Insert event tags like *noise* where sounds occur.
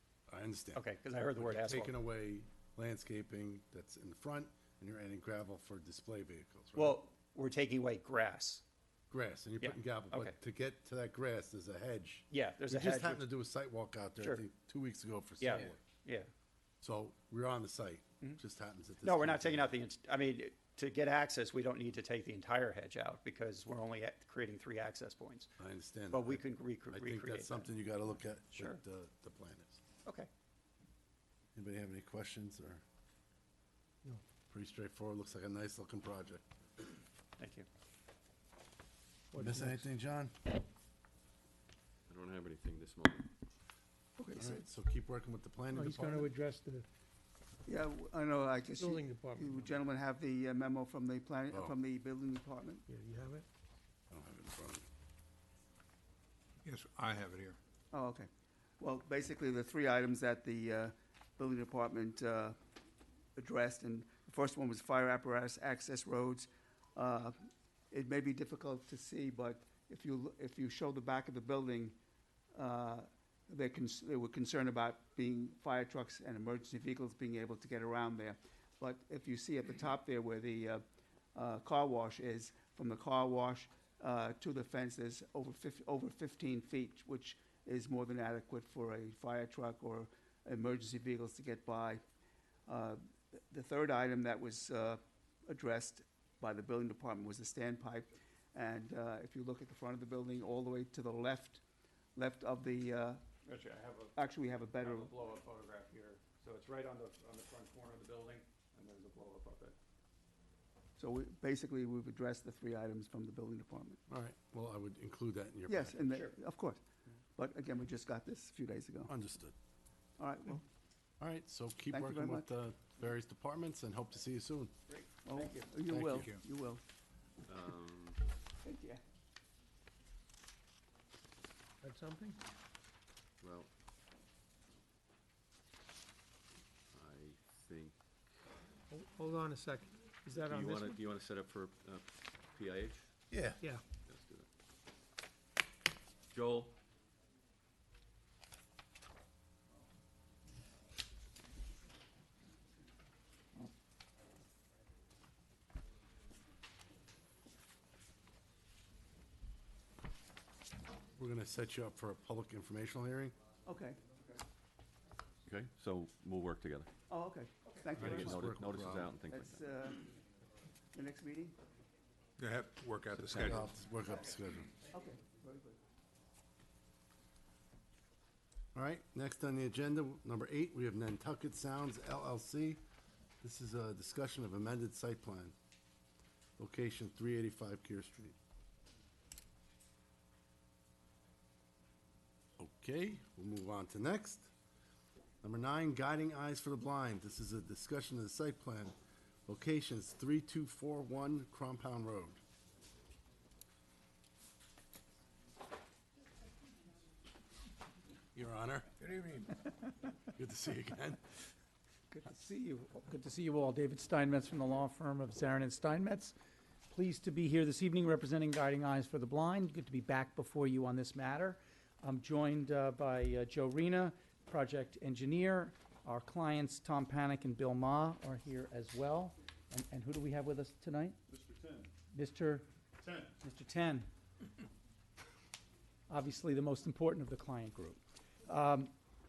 I understand. Okay, 'cause I heard the But word you're asphalt. Taking away landscaping that's in front and you're adding gravel for display vehicles, right? Well, we're taking away grass. Grass, and you're yeah, putting gravel, okay. but to get to that grass, there's a hedge. Yeah, there's a We hedge just happened to with- do a site walk out there, Sure. I think, two weeks ago for Yeah, sidewalk. yeah. So we're on the site, just happens at this. No, we're not point in taking out the, ins- I mean, to get access, we don't need to take the entire hedge out because we're only at- creating three access points. time. I understand. But that. we I- can recre- I think recreate that's that. something you gotta look at Sure. with the, the planners. Okay, Anybody have any questions or? Pretty straightforward, looks like a nice looking project. thank you. Miss anything, John? I don't have anything this moment. Okay, All so, right, so keep working with the planning Oh, He's gonna department. address the, yeah, w- I know, Oh, I guess Building you department. you gentlemen have the uh, memo from the plan, uh, Oh. from the building department. yeah, you have it? I don't have it in front of me. Yes, I have it here. Oh, okay. Well, basically, the three items that the uh, building department uh, addressed, and the first one was fire apparatus access roads. Uh, It may be difficult to see, but if you, l- if you show the back of the building, uh, they're, cons- they were concerned about being fire trucks and emergency vehicles being able to get around there. But if you see at the top there where the uh, uh, car wash is, from the car wash uh, to the fence, there's over fif- over 15 feet, which is more than adequate for a fire truck or emergency vehicles to get by. Uh, th- The third item that was uh, addressed by the building department was the standpipe. And uh, if you look at the front of the building, all the way to the left, left of the, uh, Actually, I have a, actually, we have a better, blow-up photograph here. So it's right on the, on the front corner of the building and there's a blow-up of it. so we- basically, we've addressed the three items from the building department. All right, well, I would include that in your. Yes, packet. and, the- of course. But again, we just got this a few days ago. Understood. All right, well, All right, so keep Thank you working very with the various departments and hope to see you soon. oh, you Thank will, you. you will. Um, Thank you. Had something? well, I think, Hol- Hold on a second. Is that do on you this want to, one? do you want to set up for uh, PIH? Yeah. Yeah, Let's do that. Joel? We're gonna set you up for a public informational hearing. Okay. Okay, so we'll work together. Oh, okay. Thank you Try to very get Just much. noti- work with notices Rob. out and things like That's, that. uh, the next meeting? You have to work out the I'll schedule. just Work up the schedule. Okay, very good. All right, next on the agenda, number eight, we have Nantucket Sounds LLC. This is a discussion of amended site plan. Location three eighty-five Kear Street. Okay, we'll move on to next. Number nine, Guiding Eyes for the Blind. This is a discussion of the site plan. Locations three two four one Crompound Road. Your Honor, Good evening. *laughs* good to see you again. Good to see you. Good to see you all. David Steinmetz from the law firm of Zarin and Steinmetz. Pleased to be here this evening representing Guiding Eyes for the Blind. Good to be back before you on this matter. I'm joined uh, by uh, Joe Rena, project engineer. Our clients, Tom Panic and Bill Ma, are here as well. And- And who do we have with us tonight? Mr. Ten. Mr. Ten. Obviously, the most important of the client group. Um,